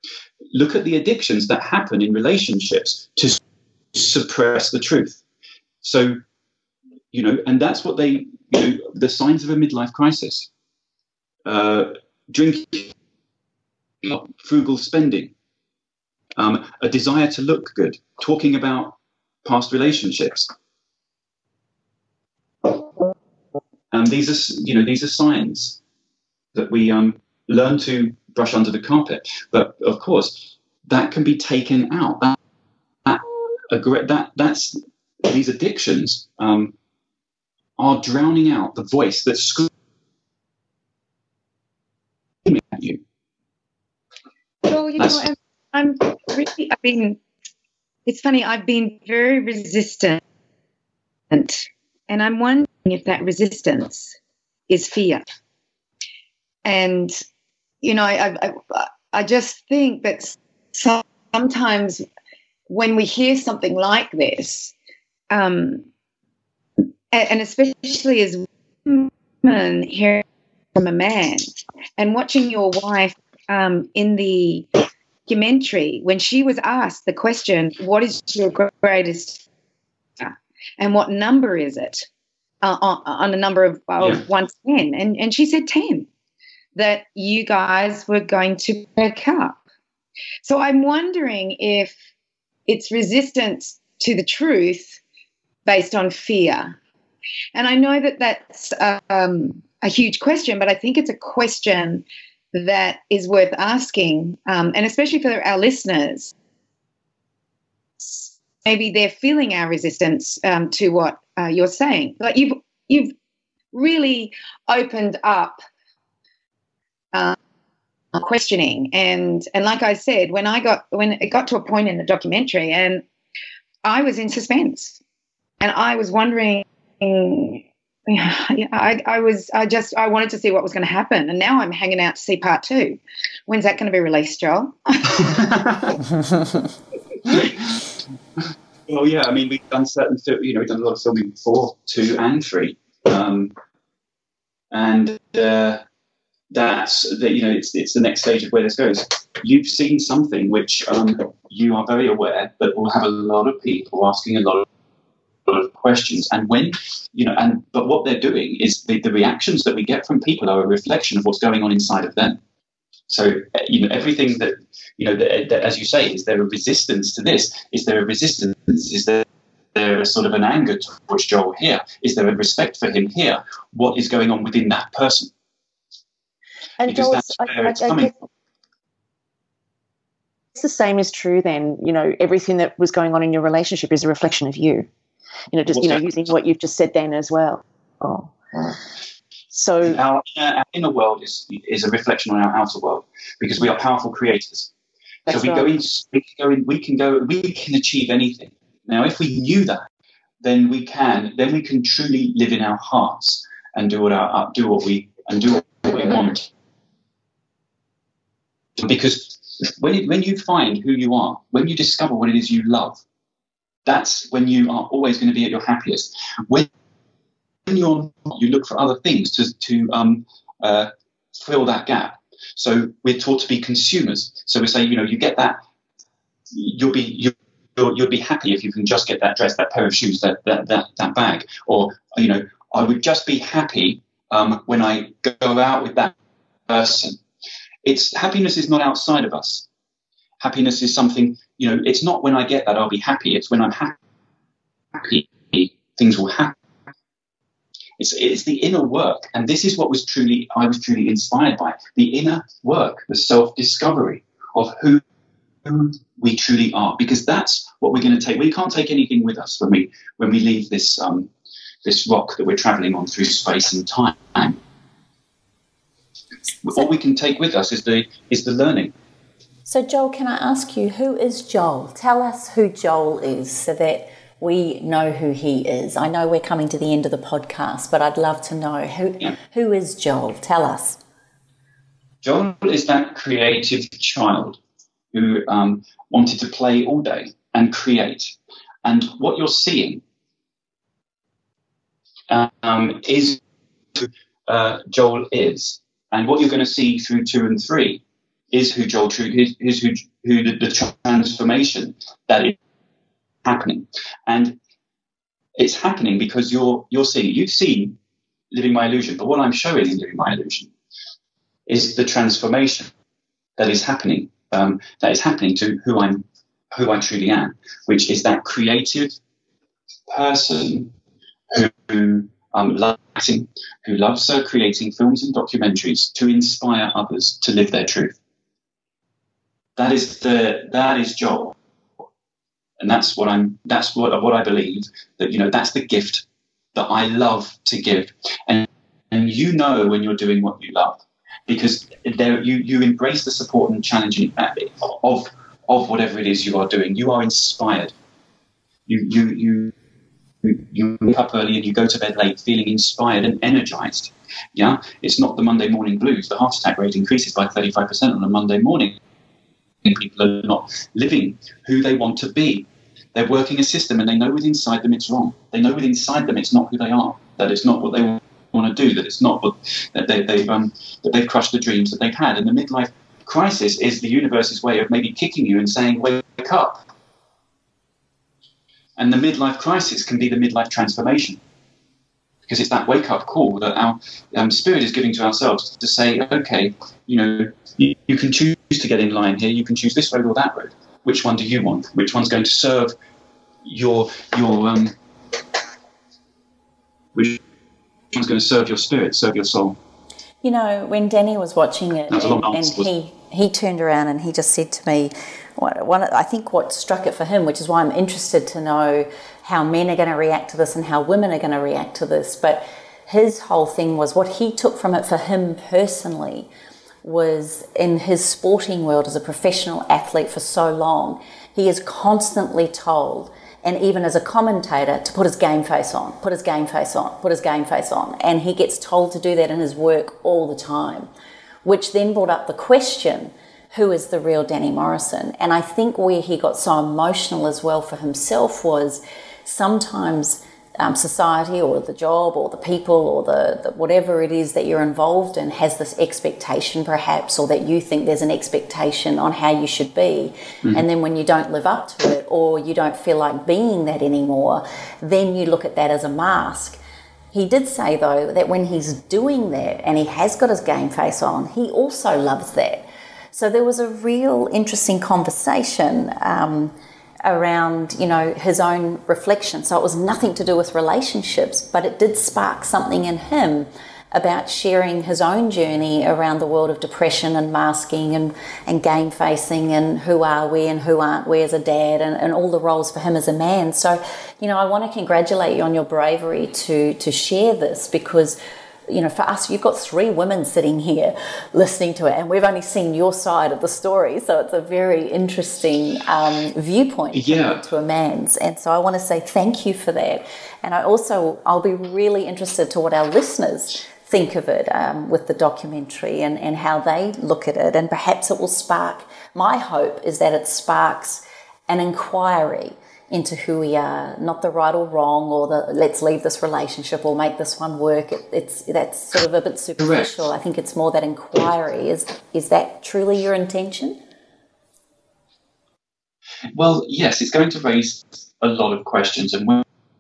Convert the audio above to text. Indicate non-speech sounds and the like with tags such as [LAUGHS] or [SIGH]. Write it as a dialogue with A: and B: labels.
A: Look at the addictions that happen in relationships to suppress the truth. So, you know, and that's what they, you know, the signs of a midlife crisis. Uh, drinking, frugal spending, um, a desire to look good, talking about past relationships. And these are, you know, these are signs that we um, learn to brush under the carpet. But of course, that can be taken out. That, that, that that's these addictions um, are drowning out the voice that's screaming at you.
B: Well, you that's, know, I'm, really, I've been, it's funny, I've been very resistant. And I'm wondering if that resistance is fear. And, you know, I, I, I just think that sometimes when we hear something like this, um, and especially as women hearing from a man and watching your wife um, in the documentary when she was asked the question, "What is your greatest?" and what number is it uh, on, on, a number of, yeah. one to ten, and and she said ten. That you guys were going to break up. So I'm wondering if it's resistance to the truth based on fear. And I know that that's um, a huge question, but I think it's a question that is worth asking, um, and especially for our listeners. Maybe they're feeling our resistance um, to what uh, you're saying. Like you've you've really opened up uh, questioning, and and like I said, when I got when it got to a point in the documentary, and I was in suspense, and I was wondering yeah, I, I was, I just, I wanted to see what was going to happen, and now I'm hanging out to see part two. When's that going to be released, Joel? [LAUGHS]
A: well, yeah, I mean, we've done certain, you know, we've done a lot of filming before two and three, um, and uh, that's the, you know, it's it's the next stage of where this goes. You've seen something which um, you are very aware, but will have a lot of people asking a lot of of questions. And when, you know, and but what they're doing is the, the reactions that we get from people are a reflection of what's going on inside of them. So, eh, you know, everything that, you know, that, that, as you say, is there a resistance to this? Is there a resistance? Is there, there a sort of an anger towards Joel here? Is there a respect for him here? What is going on within that person?
C: And because Joel, that's where I, it's I, coming It's the same is true then. You know, everything that was going on in your relationship is a reflection of you you know, just you know, using what you've just said then as well. Oh. So
A: our, our, inner world is is a reflection on our outer world because we are powerful creators. so we right. go in, we can go in, we can go, we can achieve anything. Now, if we knew that, then we can, then we can truly live in our hearts and do what our uh, do what we and do what we want. because when, it, when you find who you are, when you discover what it is you love, that's when you are always going to be at your happiest. When, you're not, you look for other things to, to um, uh, fill that gap. So we're taught to be consumers. So we say, you know, you get that, you'll be you'll, you'll be happy if you can just get that dress, that pair of shoes, that that that, that bag, or you know, I would just be happy um, when I go out with that person. It's happiness is not outside of us. Happiness is something, you know, it's not when I get that I'll be happy. It's when I'm happy, things will happen. It's, it's the inner work, and this is what was truly I was truly inspired by the inner work, the self discovery of who, who we truly are, because that's what we're going to take. We can't take anything with us when we when we leave this um, this rock that we're traveling on through space and time. All we can take with us is the is the learning.
D: So, Joel, can I ask you who is Joel? Tell us who Joel is, so that we know who he is. I know we're coming to the end of the podcast, but I'd love to know who who is Joel. Tell us.
A: Joel is that creative child who um, wanted to play all day and create. And what you're seeing um, is uh, Joel is. And what you're going to see through two and three is who Joel true is, is who, who the, the transformation that is happening. And it's happening because you're you're seeing it. You've seen Living My Illusion, but what I'm showing in Living My Illusion is the transformation that is happening. Um, that is happening to who I'm, who I truly am, which is that creative person who, um, loves who loves uh, creating films and documentaries to inspire others to live their truth. That is the that is Joel, and that's what I'm. That's what what I believe that you know. That's the gift that I love to give, and and you know when you're doing what you love because there you you embrace the support and challenging uh, of of whatever it is you are doing. You are inspired. You you you- you wake up early and you go to bed late feeling inspired and energized. Yeah, it's not the Monday morning blues. The heart attack rate increases by 35% on a Monday morning. People are not living who they want to be. They're working a system and they know within inside them it's wrong. They know within inside them it's not who they are. That it's not what they want to do. That it's not what that they, they've um, that they've crushed the dreams that they've had. And the midlife crisis is the universe's way of maybe kicking you and saying, "Wake up." And the midlife crisis can be the midlife transformation. Because it's that wake up call that our um, spirit is giving to ourselves to say, okay, you know, you, you can choose to get in line here, you can choose this road or that road. Which one do you want? Which one's going to serve your, your, um, which one's going to serve your spirit, serve your soul?
D: You know, when Danny was watching it,
A: was
D: and, and
A: answer,
D: he he turned around and he just said to me, what, one, I think what struck it for him, which is why I'm interested to know how men are going to react to this and how women are going to react to this. But his whole thing was what he took from it for him personally was in his sporting world as a professional athlete for so long, he is constantly told, and even as a commentator, to put his game face on, put his game face on, put his game face on. And he gets told to do that in his work all the time, which then brought up the question who is the real Danny Morrison? And I think where he got so emotional as well for himself was sometimes um, society or the job or the people or the, the whatever it is that you're involved in has this expectation perhaps or that you think there's an expectation on how you should be. And then when you don't live up to it or you don't feel like being that anymore then you look at that as a mask. He did say though that when he's doing that and he has got his game face on he also loves that. So there was a real interesting conversation um, around, you know, his own reflection. So it was nothing to do with relationships, but it did spark something in him about sharing his own journey around the world of depression and masking and, and game facing and who are we and who aren't we as a dad and, and all the roles for him as a man. So, you know, I want to congratulate you on your bravery to to share this because you know, for us, you've got three women sitting here listening to it, and we've only seen your side of the story. So it's a very interesting um, viewpoint
A: Yeah.
D: to a man's. And so I want to say thank you for that. And I also, I'll be really interested to what our listeners think of it um, with the documentary and, and how they look at it. And perhaps it will spark, my hope is that it sparks an inquiry into who we are, not the right or wrong or the let's leave this relationship or make this one work. It, it's that's sort of a bit superficial. Correct. I think it's more that inquiry. Is is that truly your intention?
A: Well, yes, it's going to raise a lot of questions, and when